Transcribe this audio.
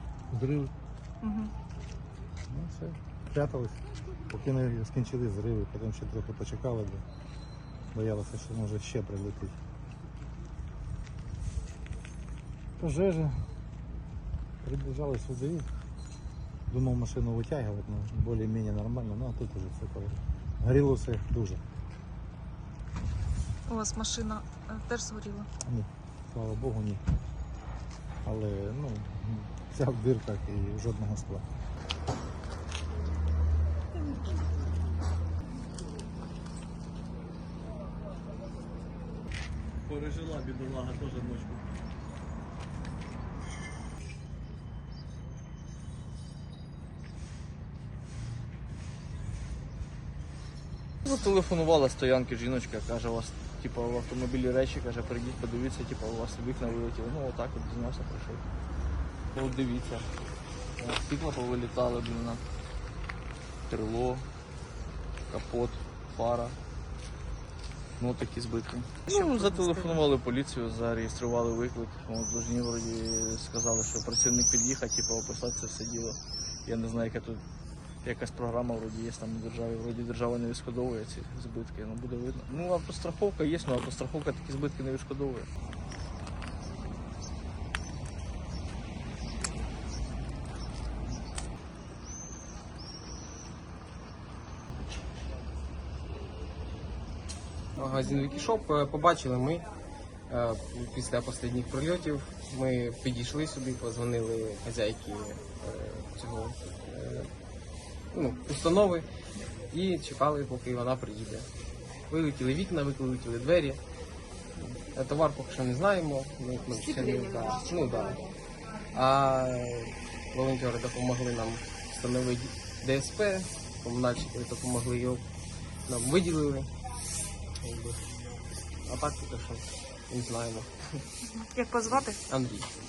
зрив. Угу. Ну все, прятались. Поки не скінчили зриви, потім ще трохи почекали, бо боялися, що може ще прилетить. Пожежа. Прибіжали сюди. Думав машину витягувати, ну, більш-менш нормально, ну а тут уже все коли. Горіло все дуже. У вас машина е, теж згоріла. Ні, слава Богу, ні. Але ну, вся в дирках і жодного скла. Пережила бідолага теж ночку. Зателефонувала стоянки жіночка, каже, у вас типу, в автомобілі речі, каже, прийдіть, подивіться, типу, у вас вікна вилетіли. Ну отак от дізнався, прийшов. Ну от дивіться. О, Стекла повилітали, блін, крило, капот, фара. Ну такі збитки. Ну, зателефонували поліцію, зареєстрували виклик. Должні вроді сказали, що працівник під'їхав, типу, описати це все діло. Я не знаю, яка тут якась програма вроді є там у державі. Вроді держава не відшкодовує ці збитки. Ну буде видно. Ну автостраховка є, але автостраховка такі збитки не відшкодовує. Магазин Вікішоп е, побачили ми е, після останніх прильотів. Ми підійшли сюди, позвонили хазяйки е, цього ну, установи і чекали, поки вона приїде. Вилетіли вікна, вилетіли двері. Е, Товар поки що не знаємо. Ми, ну, ще не, да, ну, да. А волонтери допомогли нам встановити ДСП, комунальщики допомогли його нам виділили. А так поки що не знаємо. Як позвати? Андрій.